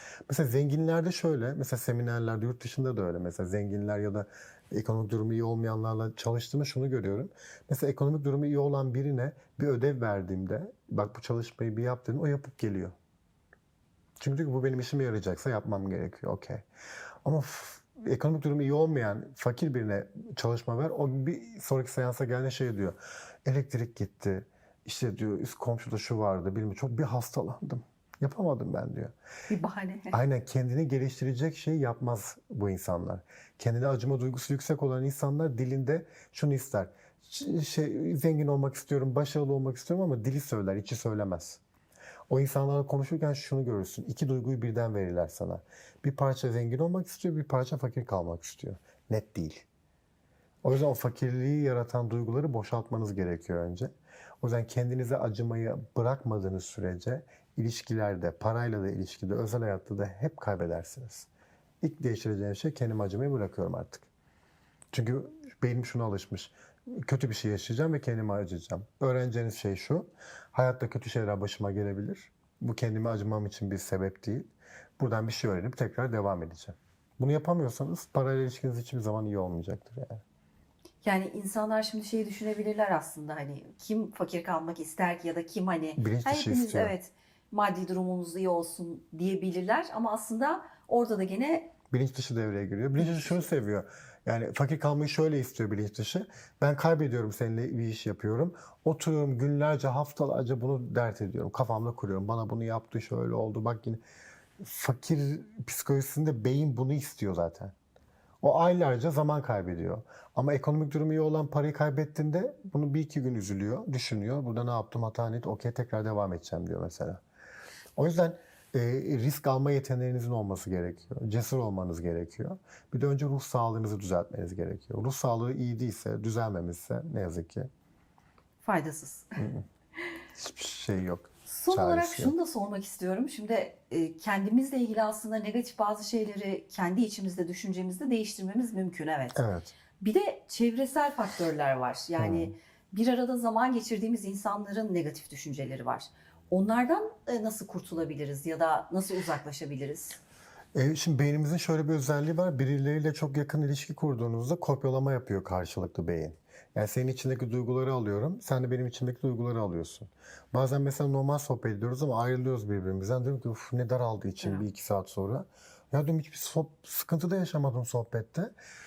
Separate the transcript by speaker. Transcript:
Speaker 1: Mesela zenginlerde şöyle, mesela seminerlerde yurt dışında da öyle. Mesela zenginler ya da ekonomik durumu iyi olmayanlarla çalıştığımda şunu görüyorum. Mesela ekonomik durumu iyi olan birine bir ödev verdiğimde, bak bu çalışmayı bir yap dedim, o yapıp geliyor. Çünkü diyor ki bu benim işime yarayacaksa yapmam gerekiyor. Okey. Ama ekonomik durumu iyi olmayan fakir birine çalışma ver. O bir sonraki seansa geldiğinde şey diyor. Elektrik gitti. İşte diyor üst komşuda şu vardı. Bilmiyorum çok bir hastalandım. Yapamadım ben diyor.
Speaker 2: Bir bahane.
Speaker 1: Aynen kendini geliştirecek şeyi yapmaz bu insanlar. Kendine acıma duygusu yüksek olan insanlar dilinde şunu ister. Şey, zengin olmak istiyorum, başarılı olmak istiyorum ama dili söyler, içi söylemez. O insanlarla konuşurken şunu görürsün. İki duyguyu birden verirler sana. Bir parça zengin olmak istiyor, bir parça fakir kalmak istiyor. Net değil. O yüzden o fakirliği yaratan duyguları boşaltmanız gerekiyor önce. O yüzden kendinize acımayı bırakmadığınız sürece ilişkilerde, parayla da ilişkide, özel hayatta da hep kaybedersiniz. İlk değiştireceğim şey kendime acımayı bırakıyorum artık. Çünkü beynim şuna alışmış. Kötü bir şey yaşayacağım ve kendime acıyacağım. Öğreneceğiniz şey şu. Hayatta kötü şeyler başıma gelebilir. Bu kendime acımam için bir sebep değil. Buradan bir şey öğrenip tekrar devam edeceğim. Bunu yapamıyorsanız parayla ilişkiniz hiçbir zaman iyi olmayacaktır yani.
Speaker 2: Yani insanlar şimdi şeyi düşünebilirler aslında hani kim fakir kalmak ister ki ya da kim hani
Speaker 1: Bilinç
Speaker 2: "Ha,
Speaker 1: dışı
Speaker 2: hepimiz
Speaker 1: istiyor.
Speaker 2: evet maddi durumumuz iyi olsun diyebilirler ama aslında orada da gene
Speaker 1: Bilinç dışı devreye giriyor. Bilinç dışı şunu seviyor. Yani fakir kalmayı şöyle istiyor bilinç dışı. Ben kaybediyorum seninle bir iş yapıyorum. Oturuyorum günlerce haftalarca bunu dert ediyorum. Kafamda kuruyorum. Bana bunu yaptı şöyle oldu. Bak yine fakir psikolojisinde beyin bunu istiyor zaten. O aylarca zaman kaybediyor. Ama ekonomik durumu iyi olan parayı kaybettiğinde bunu bir iki gün üzülüyor, düşünüyor. Burada ne yaptım hata neydi? Okey tekrar devam edeceğim diyor mesela. O yüzden e, risk alma yeteneğinizin olması gerekiyor. Cesur olmanız gerekiyor. Bir de önce ruh sağlığınızı düzeltmeniz gerekiyor. Ruh sağlığı iyi değilse, düzelmemişse ne yazık ki
Speaker 2: faydasız.
Speaker 1: hiçbir şey yok.
Speaker 2: Son
Speaker 1: Çaresi
Speaker 2: olarak
Speaker 1: yok.
Speaker 2: şunu da sormak istiyorum. Şimdi e, kendimizle ilgili aslında negatif bazı şeyleri kendi içimizde, düşüncemizde değiştirmemiz mümkün evet.
Speaker 1: Evet.
Speaker 2: Bir de çevresel faktörler var. Yani bir arada zaman geçirdiğimiz insanların negatif düşünceleri var. Onlardan e, nasıl kurtulabiliriz ya da nasıl uzaklaşabiliriz?
Speaker 1: E, şimdi beynimizin şöyle bir özelliği var. Birileriyle çok yakın ilişki kurduğunuzda kopyalama yapıyor karşılıklı beyin. Yani senin içindeki duyguları alıyorum, sen de benim içimdeki duyguları alıyorsun. Bazen mesela normal sohbet ediyoruz ama ayrılıyoruz birbirimizden. Diyorum ki Uf, ne daraldı
Speaker 2: Evet.
Speaker 1: bir iki saat sonra. Ya diyorum hiçbir soh- sıkıntı da yaşamadım sohbette.